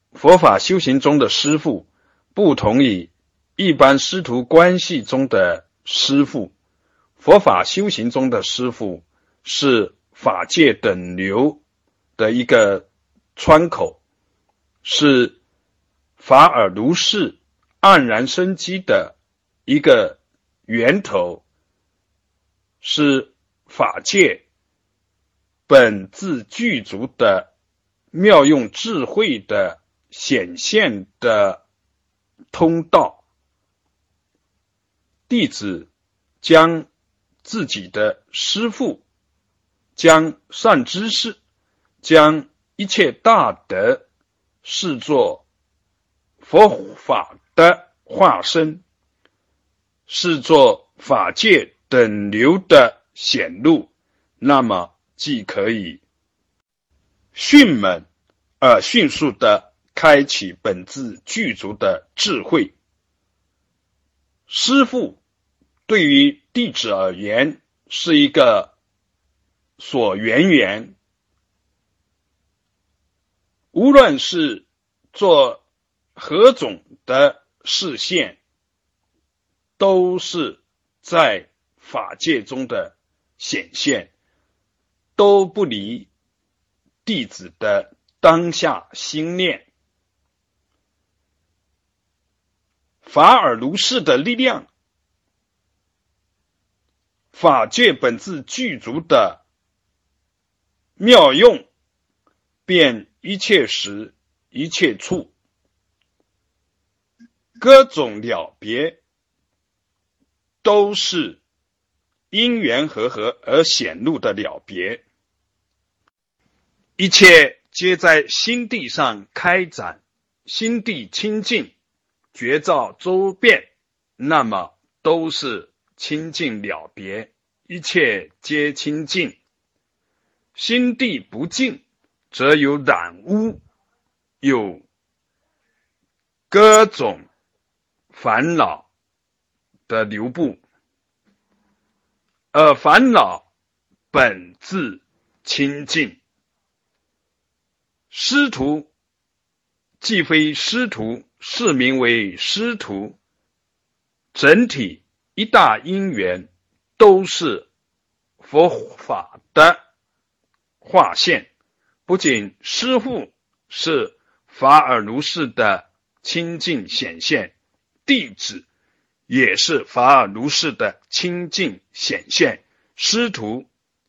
佛法修行中的师父，不同于一般师徒关系中的师父。佛法修行中的师父是法界等流的一个窗口，是法尔如是黯然生机的一个源头，是法界本自具足的妙用智慧的显现的通道。弟子将。自己的师父将善知识、将一切大德视作佛法的化身，视作法界等流的显露，那么既可以迅猛而迅速的开启本自具足的智慧。师父对于。弟子而言，是一个所缘缘。无论是做何种的视线，都是在法界中的显现，都不离弟子的当下心念。法尔如是的力量。法界本自具足的妙用，便一切时一切处，各种了别，都是因缘和合而显露的了别。一切皆在心地上开展，心地清净，觉照周遍，那么都是。清净了别，一切皆清净；心地不净，则有染污，有各种烦恼的流布。而烦恼本自清净，师徒既非师徒，是名为师徒，整体。一大因缘都是佛法的化现，不仅师父是法尔如是的清净显现，弟子也是法尔如是的清净显现，师徒